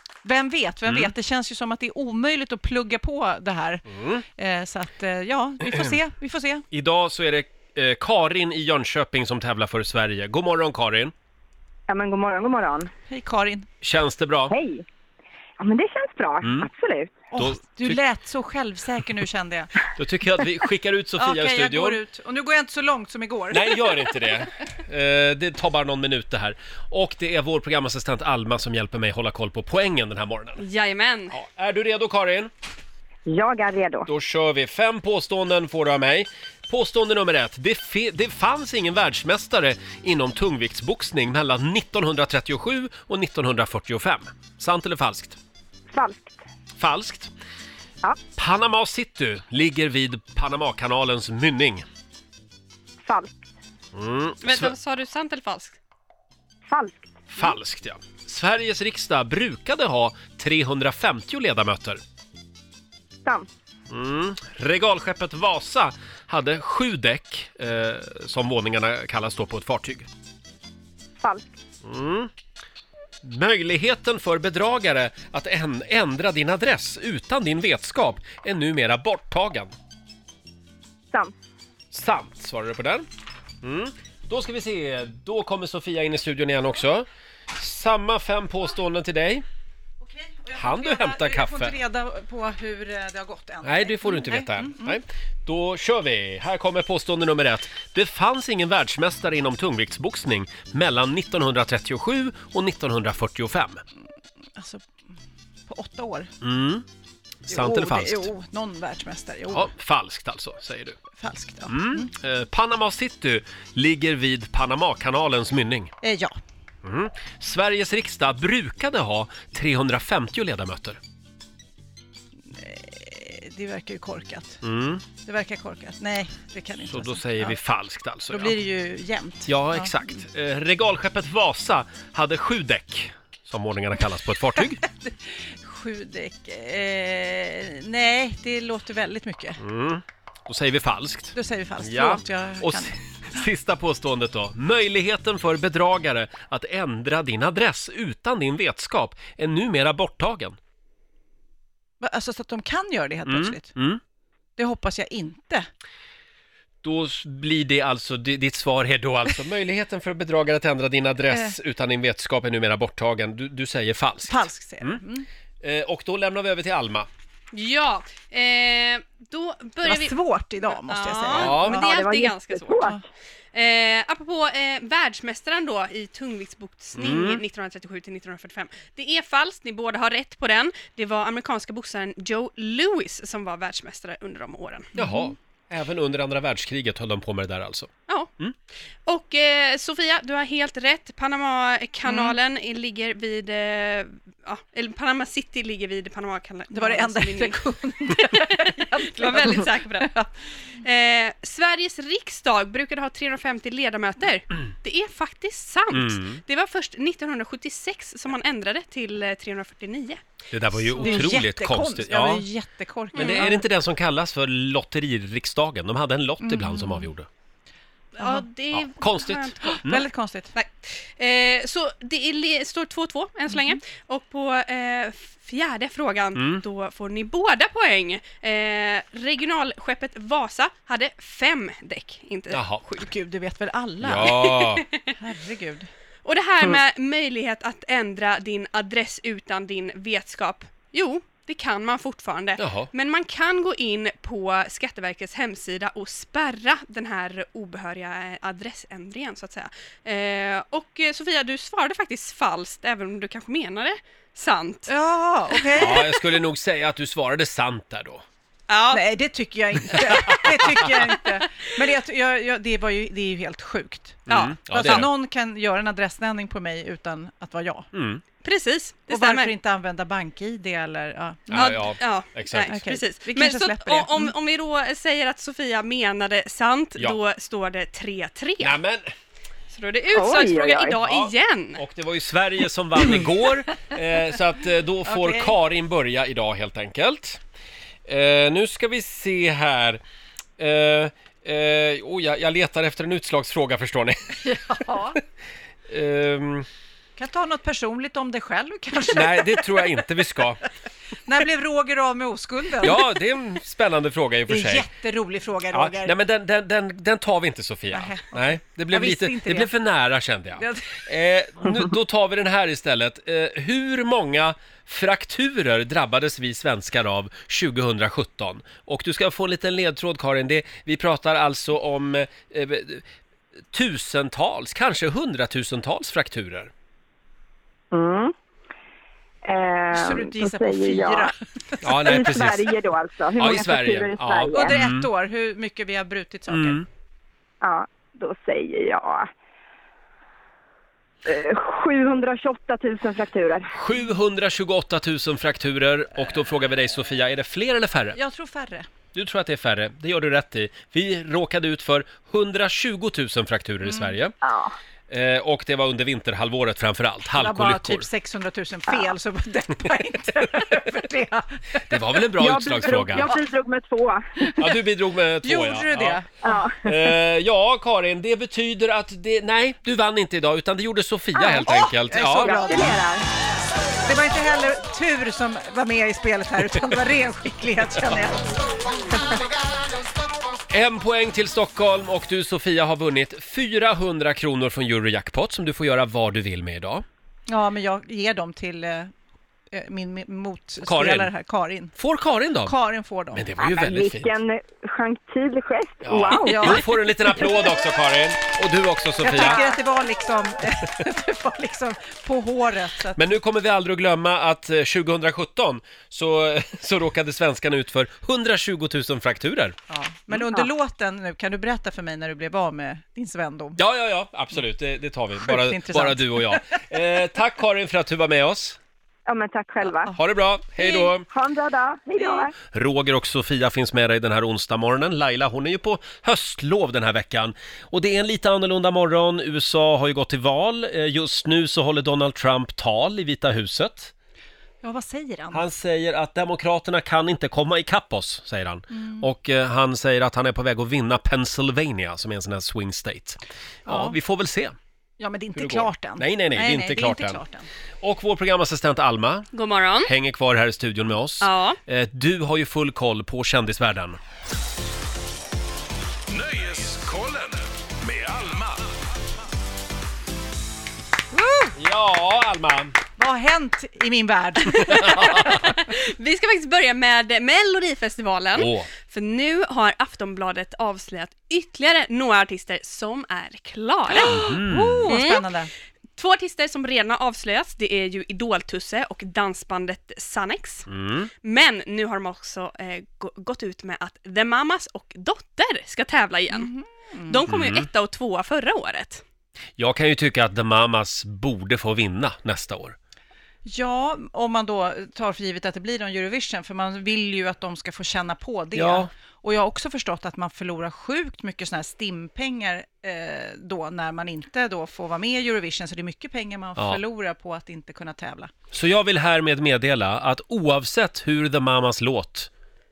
Vem vet, vem Mm. vet? Det känns ju som att det är omöjligt att plugga på det här. Mm. Eh, så att, eh, ja, vi får se, vi får se. Idag så är det eh, Karin i Jönköping som tävlar för Sverige. God morgon Karin! Ja, men god morgon, god morgon. Hej Karin. Känns det bra? Hej! Ja, men det känns bra, absolut. Då Åh, du ty- lät så självsäker nu kände jag. Då tycker jag att vi skickar ut Sofia Okej, ur jag studion. går ut. Och nu går jag inte så långt som igår. Nej, gör inte det. Eh, det tar bara någon minut det här. Och det är vår programassistent Alma som hjälper mig hålla koll på poängen den här morgonen. Jajamän. Ja, är du redo Karin? Jag är redo. Då kör vi. Fem påståenden får du av mig. Påstående nummer ett. Det, fi- det fanns ingen världsmästare inom tungviktsboxning mellan 1937 och 1945. Sant eller falskt? Falskt. Falskt. Ja. Panama City ligger vid Panamakanalens mynning. Falskt. Mm. Vänta, vad sa du sant eller falskt? Falskt. Falskt, ja. Sveriges riksdag brukade ha 350 ledamöter. Sant. Mm. Regalskeppet Vasa hade sju däck, eh, som våningarna kallas då på ett fartyg. Falskt. Möjligheten för bedragare att än- ändra din adress utan din vetskap är numera borttagen. Sant. Sant, svarar du på den. Mm. Då ska vi se, då kommer Sofia in i studion igen också. Samma fem påståenden till dig. Okej, och jag Han får du inte hämtar reda- Jag får kaffe? inte reda på hur eh, det har gått än. Nej, det får du inte Nej. Mm, veta än. Nej. Då kör vi! Här kommer påstående nummer ett. Det fanns ingen världsmästare inom tungviktsboxning mellan 1937 och 1945. Alltså, på åtta år. Mm. Sant Jo, eller falskt? Det, jo, någon världsmästare. Jo, Ja, falskt alltså, säger du. falskt. Ja. Mm. Eh, Panama City ligger vid Panamakanalens mynning. Eh, ja, Mm. Sveriges riksdag brukade ha 350 ledamöter. eh, det verkar ju korkat. Mm. Det verkar korkat. Nej, det kan inte Så vara då sant. säger ja. vi falskt alltså. Då ja. blir det ju jämnt. Ja, exakt. Eh, regalskeppet Vasa hade sju däck, som målningarna kallas på ett fartyg. Sju däck. Eh, nej, det låter väldigt mycket. Då säger vi falskt. Då säger vi falskt. Mm. Ja, Förlåt, jag och kan. si- sista påståendet då. Möjligheten för bedragare att ändra din adress utan din vetskap är numera Mm. borttagen. Va, Alltså så att de kan göra det helt plötsligt. Mm. Det hoppas jag inte. Då s- blir det alltså, di- ditt svar är då alltså möjligheten för bedragare att ändra din adress utan din vetskap är numera borttagen. Du, du säger falskt. Eh. Falskt säger jag. Mm. Eh, och då lämnar vi över till Alma. Ja, eh, då Det börjar vi... var svårt idag måste jag säga. Ja. Ja, men det Ja, är det var alltid ganska svårt. jättesvårt. Eh, apropå eh, världsmästaren då i tungviktsboxning Mm. 1937 till 1945. Det är falskt, ni båda har rätt på den. Det var amerikanska boxaren Joe Louis som var världsmästare under de åren. Jaha. Mm. Även under andra världskriget höll de på med det där alltså. Ja. Mm. Och eh, Sofia, du har helt rätt. Panamakanalen Mm. eh, ligger vid... Eh, ja, eller Panama City ligger vid Panamakanalen. alltså Det var det enda Som är jag ny. kunde. Jag var väldigt säker på det. Eh, Sveriges riksdag brukade ha 350 ledamöter. Det är faktiskt sant. Mm. Det var först 1976 som man ändrade till eh, 349. Det där var ju Det är ju otroligt konstigt. Ja, det Ja. är jättekorkat. Men det, är det inte den som kallas för lotteririksdagen? De hade en lott Mm. ibland som avgjorde. Ja, det Ja, konstigt. har jag inte koll på. Mm. Väldigt konstigt. Nej. Eh, så det är le- står 2-2 än så Mm. länge. Och på eh, fjärde frågan, då får ni båda poäng. Eh, regionalskeppet Vasa hade fem däck, inte Jaha. Gud, det vet väl alla? Ja, Herregud. Och det Mm. här med möjlighet att ändra din adress utan din vetskap. Jo, det kan man fortfarande. Jaha. Men man kan gå in på Skatteverkets hemsida och spärra den här obehöriga eh, adressändringen så att säga. Eh, och eh, Sofia, du svarade faktiskt falskt även om du kanske menade sant. Mm. Ja, okej. ja, jag skulle nog säga att du svarade sant där då. Ja. Nej, det tycker jag inte. Det tycker jag inte. Men det, jag, jag, det, var ju, det är ju helt sjukt. Ja, Mm. Ja, det alltså, är det. Mm. någon kan göra en adressändring på mig utan att vara jag. precis. Det och varför stämmer. inte använda bank-id eller... Ja. Ja, ja, exakt. nej, Okej, precis. vi Men kanske så, släpper att- det. Mm. om, om vi då säger att Sofia menade sant, Ja. då står det 3-3. Ja, men, Så då är det utslagsfråga Oj, oj, oj. idag Ja. igen. och det var ju Sverige som vann igår, eh, så att eh, då får Okej. Karin börja idag helt enkelt. Eh, nu ska vi se här. Eh, eh, oh, jag, jag letar efter en utslagsfråga förstår ni. Ja. Ehm, Kan ta något personligt om dig själv kanske. nej, det tror jag inte vi ska. När blev Roger av med oskulden? Ja, det är en spännande fråga i och det för är en sig. jätterolig fråga, Ja, Roger. nej men den, den, den, den tar vi inte Sofia. Nähä. Nej, det blev, Jag visste lite, det. inte det. blev för nära kände jag. Ja. Eh, nu, då tar vi den här istället. Eh, hur många frakturer drabbades vi svenskar av 2017? Och du ska få en liten ledtråd Karin. Det, vi pratar alltså om eh, eh, tusentals, kanske hundratusentals frakturer. Mm. Eh, Så du inte då gissar på säger fyra. jag- Ja, nej I precis. Sverige då alltså? Hur Ja, i många Sverige. kulturer i Ja. Sverige? Under ett år, hur mycket vi har brutit saker. Mm. Ja, då säger jag eh, 728 000 frakturer. 728 000 frakturer och då frågar vi dig Sofia, är det fler eller färre? Jag tror färre. Du tror att det är färre, Mm. det gör du rätt i. Vi råkade ut för 120 000 frakturer i Sverige. Ja, Eh, och det var under vinterhalvåret framför allt, Det var bara halkolyckor. typ 600 000 fel, så deppa inte över det. Det var väl en bra utslagsfråga? Jag bidrog med två. Ja, du bidrog med två Gjorde ja. du Ja. Ja. det? Eh, ja, Karin, det betyder att det... Nej, du vann inte idag, utan det gjorde Sofia helt enkelt. Ah, jag är så Ja. glad. Gratulerar. Det var inte heller tur som var med i spelet här, utan det var ren skicklighet känner jag. En poäng till Stockholm och du Sofia har vunnit 400 kronor från Eurojackpot som du får göra vad du vill med idag. Ja, men jag ger dem till eh, eh, min mi- motspelare Karin. här, Karin. Får Karin dem? Karin får dem. Men det var ju väldigt fint. Vilken gentil gest. Ja. Wow! Ja. Du får en liten applåd också Karin. Och du också Jag tycker Sofia. att det var liksom, det var liksom på håret. Så att, Men nu kommer vi aldrig att glömma att eh, 2017 så, så råkade svenskarna ut för 120 000 frakturer. ja. Men under låten nu, kan du berätta för mig när du blev av med din svendom? Ja, ja, ja, absolut, det, det tar vi. Bara, intressant. bara du och jag. Eh, tack Karin för att du var med oss. Ja, men tack själva. Ha det bra, hej då! Ha en bra dag. Hej då! Roger och Sofia finns med dig den här onsdag morgonen. Laila, hon är ju på höstlov den här veckan. Och det är en lite annorlunda morgon. USA har ju gått till val. Eh, Just nu så håller Donald Trump tal i Vita huset. Ja, vad säger han? Han säger att Demokraterna kan inte komma ikapp oss, säger han. Och eh, han säger att han är på väg att vinna Pennsylvania, som är en sån här swing state. Ja, Ja. vi får väl se. Ja, men det är hur inte det går. klart än. Nej, nej, nej, det är inte det är klart inte än. klart än. Och vår programassistent Alma God morgon. hänger kvar här i studion med oss. Ja. Eh, Du har ju full koll på kändisvärlden. Nöjeskollen med Alma. Ja, Alma. Vad har hänt i min värld? Vi ska faktiskt börja med Melodifestivalen. Åh. För nu har Aftonbladet avslöjat ytterligare några artister som är klara. Åh, Mm. Oh, spännande. Två artister som redan har avslöjats, det är ju Idoltusse och dansbandet Sannex. Mm. Men nu har de också eh, gå- gått ut med att The Mamas och Dotter ska tävla igen. Mm-hmm. De kom ju etta och tvåa förra året. Jag kan ju tycka att The Mamas borde få vinna nästa år. Ja, om man då tar för givet att det blir någon Eurovision, för man vill ju att de ska få känna på det. Ja. Och jag har också förstått att man förlorar sjukt mycket sådana här stimpengar eh, då när man inte då får vara med i Eurovision, så det är mycket pengar man Ja. förlorar på att inte kunna tävla. Så jag vill härmed meddela att oavsett hur The Mamas låt